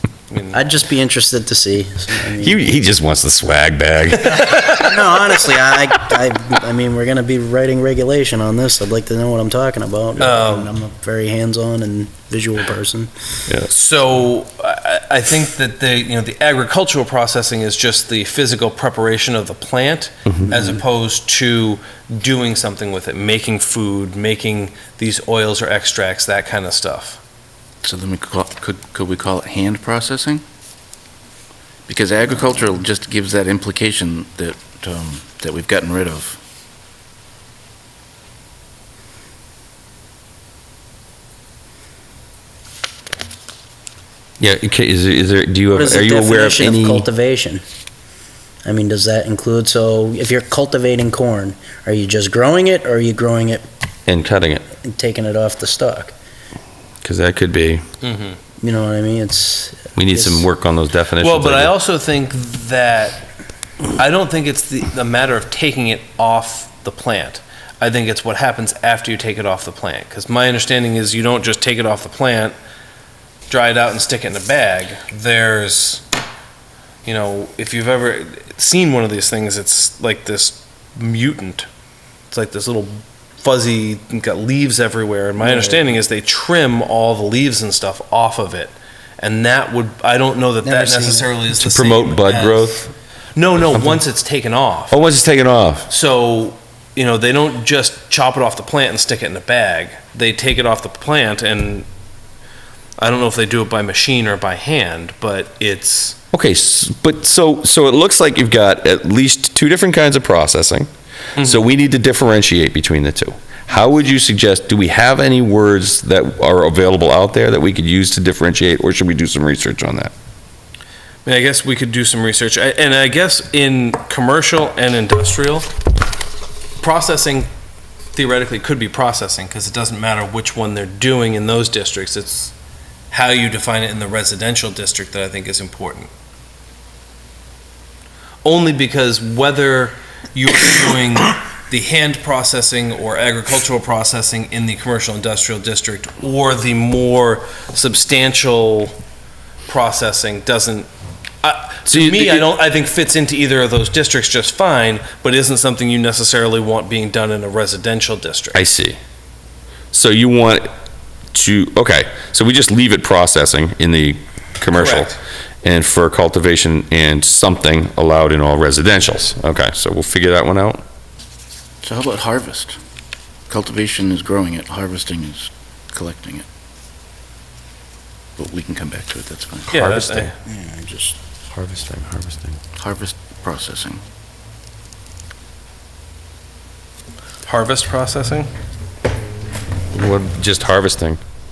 I mean, I'd just be interested to see. I mean, He, he just wants the swag bag. No, honestly, I, I, I mean, we're gonna be writing regulation on this. I'd like to know what I'm talking about. Um, And I'm a very hands-on and visual person. so I, I I think that the you know the agricultural processing is just the physical preparation of the plant, as opposed to doing something with it, making food, making these oils or extracts, that kind of stuff. So then we call, could, could we call it hand processing? Because agricultural just gives that implication that, um, that we've gotten rid of. Yeah, okay, is there, is there, do you What have, is are the you aware of definition any? of cultivation? I mean, does that include, so if you're cultivating corn, are you just growing it or are you growing it And cutting it, and taking it off the stalk? because that could be, Mm-hmm. You know what I mean? It's, we need Yes. some work on those definitions. Well, but I guess. also think that, I don't think it's the, the matter of taking it off the plant. I think it's what happens after you take it off the plant. Because my understanding is you don't just take it off the plant, dry it out and stick it in a bag. There's, you know, if you've ever seen one of these things, it's like this mutant. It's like this little fuzzy, got leaves everywhere. And my understanding is they trim all the leaves and stuff off of it. And that would, I don't know that Never that seen it. necessarily is To the same promote bud as- growth? No, no, Something? once it's taken off. Oh, once it's taken off, So, you know, they don't just chop it off the plant and stick it in a bag. They take it off the plant and I don't know if they do it by machine or by hand, but it's okay, s- but so, so it looks like you've got at least two different kinds of processing. Mm-hmm. So we need to differentiate between the two. How would you suggest, do we have any words that are available out there that we could use to differentiate, or should we do some research on that? I mean, I guess we could do some research. I- And I guess in commercial and industrial, processing theoretically could be processing because it doesn't matter which one they're doing in those districts. It's how you define it in the residential district that I think is important. Only because whether you're doing the hand processing or agricultural processing in the commercial industrial district or the more substantial processing doesn't, I- So to you- me, I don't, I think fits into either of those districts just fine, but isn't something you necessarily want being done in a residential district. I see. So you want to, okay, so we just leave it processing in the commercial. Correct. And for cultivation and something allowed in all residentials. Okay, so we'll figure that one out. So how about harvest? Cultivation is growing it, harvesting is collecting it. But we can come back to it, that's fine. Yeah, that's- Harvesting. Yeah, I just Harvesting, harvesting. harvest processing. Harvest processing? What, just harvesting.